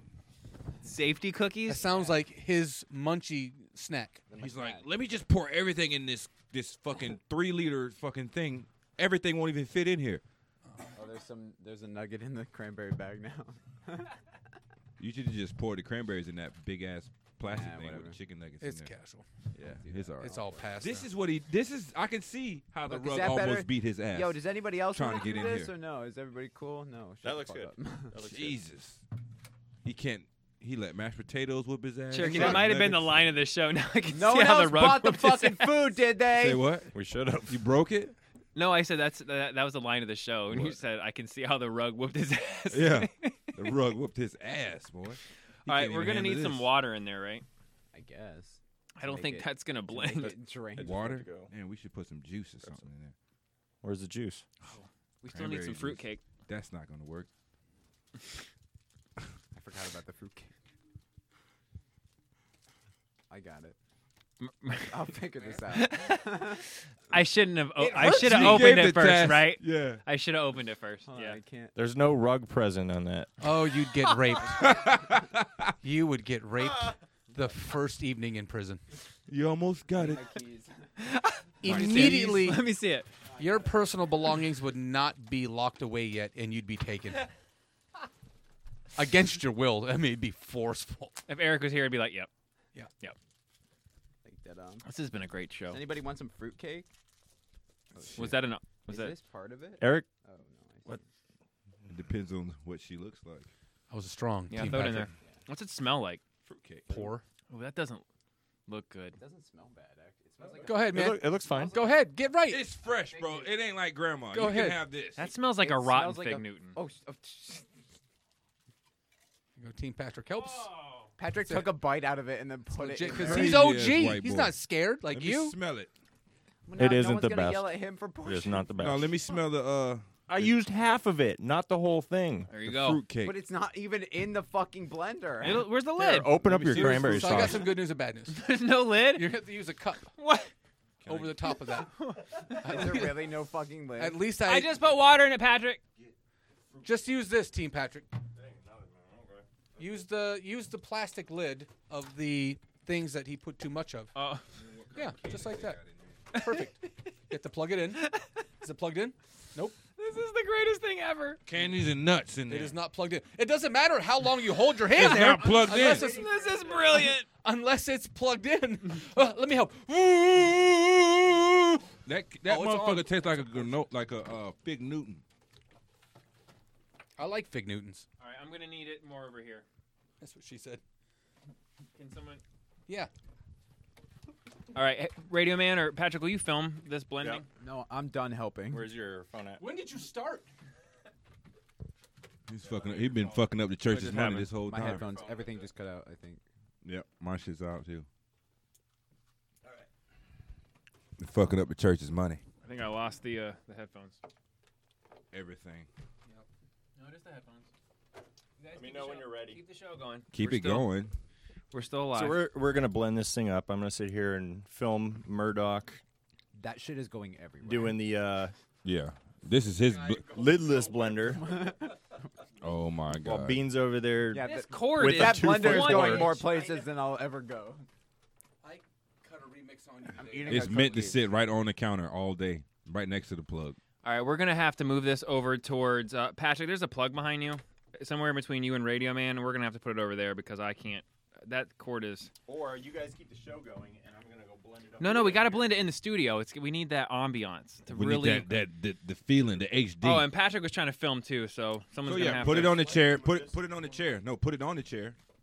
Safety That cookies. sounds like his munchy snack. He's like, let me just pour everything in this this fucking three liter fucking thing. Everything won't even fit in here. Oh, there's some. There's a nugget in the cranberry bag now. You should have just poured the cranberries in that big ass plastic Nah, thing with whatever. the chicken nuggets It's in there. casual. Yeah, it's all right. It's all pasta. This is what he. This is. I can see how the Look, is rug that almost better? beat his ass. Yo, does anybody else trying to wanna get do in this here. or no? Is everybody cool? No. shut That the looks fuck good. up. Jesus, he can't. He let mashed potatoes whip his ass. Cherokee, Chicken that might have been the nuggets. line of the show. Now I can no see one how else the rug bought the whipped his fucking ass. food, did they? Say what? We should have. You broke it? No, I said that's that, that was the line of the show, and you said I can see how the rug whooped his ass. Yeah. the rug whooped his ass, boy. All All right, we're gonna need some water in there, right? I guess. I don't Make think it- that's gonna make blend. it drain. Water? Man, we should put some juice or something in there. Where's the juice? We still need Cranberry some juice. fruitcake. That's not gonna work. I forgot about the fruitcake. I got it. I'll figure this out. I shouldn't have. O- It I hurts should have me. opened Gave it the first, test. right? Yeah. I should have opened it first. Hold on, yeah. Oh, I can't. There's no rug present on that. Oh, you'd get raped. you would get raped the first evening in prison. You almost got it. Immediately, Let me see it. your personal belongings would not be locked away yet, and you'd be taken against your will. I mean, it'd be forceful. If Eric was here, he'd be like, "Yep, Yeah. yep." Like that, um, This has been a great show. does anybody want some fruitcake? Oh, Was that an? Was Is that? this part of it? Eric, Oh no. I What? It depends on what she looks like. I was a strong Yeah, team throw it in Patrick. there. What's it smell like? Fruitcake. Poor. Oh, that doesn't look good. It doesn't smell bad. Actually. It smells like Go ahead, it, man. look, it looks fine. Go ahead. Get right. It's fresh, bro. It ain't like grandma. Go you ahead. can have this. That smells like It a rotten smells like fig a- Newton. Oh, sh- oh, sh- Go, Team Patrick helps. Patrick took a bite out of it and then put it. in Because there. Crazy he's ass OG. white He's boy. not scared like Let you. Me smell it. Well, It no isn't one's the gonna best. Yell at him for It is portion. not the best. No, let me smell the uh. I used half of it, not the whole thing. there The you go. fruitcake. But it's not even in the fucking blender. It'll- where's the Here, lid? open up your see. cranberry So I got sauce. some good news and bad news. There's no You're lid. gonna have to use a cup What? over the top of that. Is there really no fucking lid? At least I, I just put water in it, Patrick. just use this, Team Patrick. Use the use the plastic lid of the things that he put too much of. Oh, Yeah, just like that. Perfect. You have to plug it in. Is it plugged in? Nope. this is the greatest thing ever. candies and nuts in there. It is not plugged in. It doesn't matter how long you hold your hand It's there. not plugged unless in. It's, This is brilliant. unless it's plugged in. Uh, let me help. Ooh. That that Oh, it's motherfucker on. tastes like a granola, like a uh, fig Newton. I like fig Newtons. All right, I'm gonna need it more over here. That's what she said. Can someone? Yeah. All right, hey, Radio Man or Patrick, will you film this blending? no, I'm done helping. Where's your phone at? When did you start? He's fucking. Up. He been fucking up the church's just money happened? this whole My time. headphones, everything just cut out. I think. Yep, my shit's out too. They're Fucking up the church's money. I think I lost the uh, the headphones. Everything. No, it is the headphones. Let me keep the know when show- you're ready. keep the show going. Keep it going. We're still alive. So we're we're gonna blend this thing up. I'm gonna sit here and film Murdoch That shit is going everywhere. doing the uh, Yeah, this is his. Bl- lidless blender oh my god. while Beans over there. Yeah, this that, cord With is the that two blender is foot going cord. more places than I'll ever go. I cut a remix on you. eating It's a meant to cookie. sit right on the counter all day, right next to the plug. All right, we're gonna have to move this over towards uh, Patrick. There's a plug behind you. somewhere in between you and Radio Man, we're gonna have to put it over there because I can't. That chord is. Or you guys keep the show going, and I'm gonna go blend it up. No, no, we got to blend it in the studio. It's we need that ambiance to We need really. that, that the, the feeling, the HD. Oh, and Patrick was trying to film too, so someone's so gonna yeah, have put to. it on the chair. Put it put it on the chair. No, put it on the chair.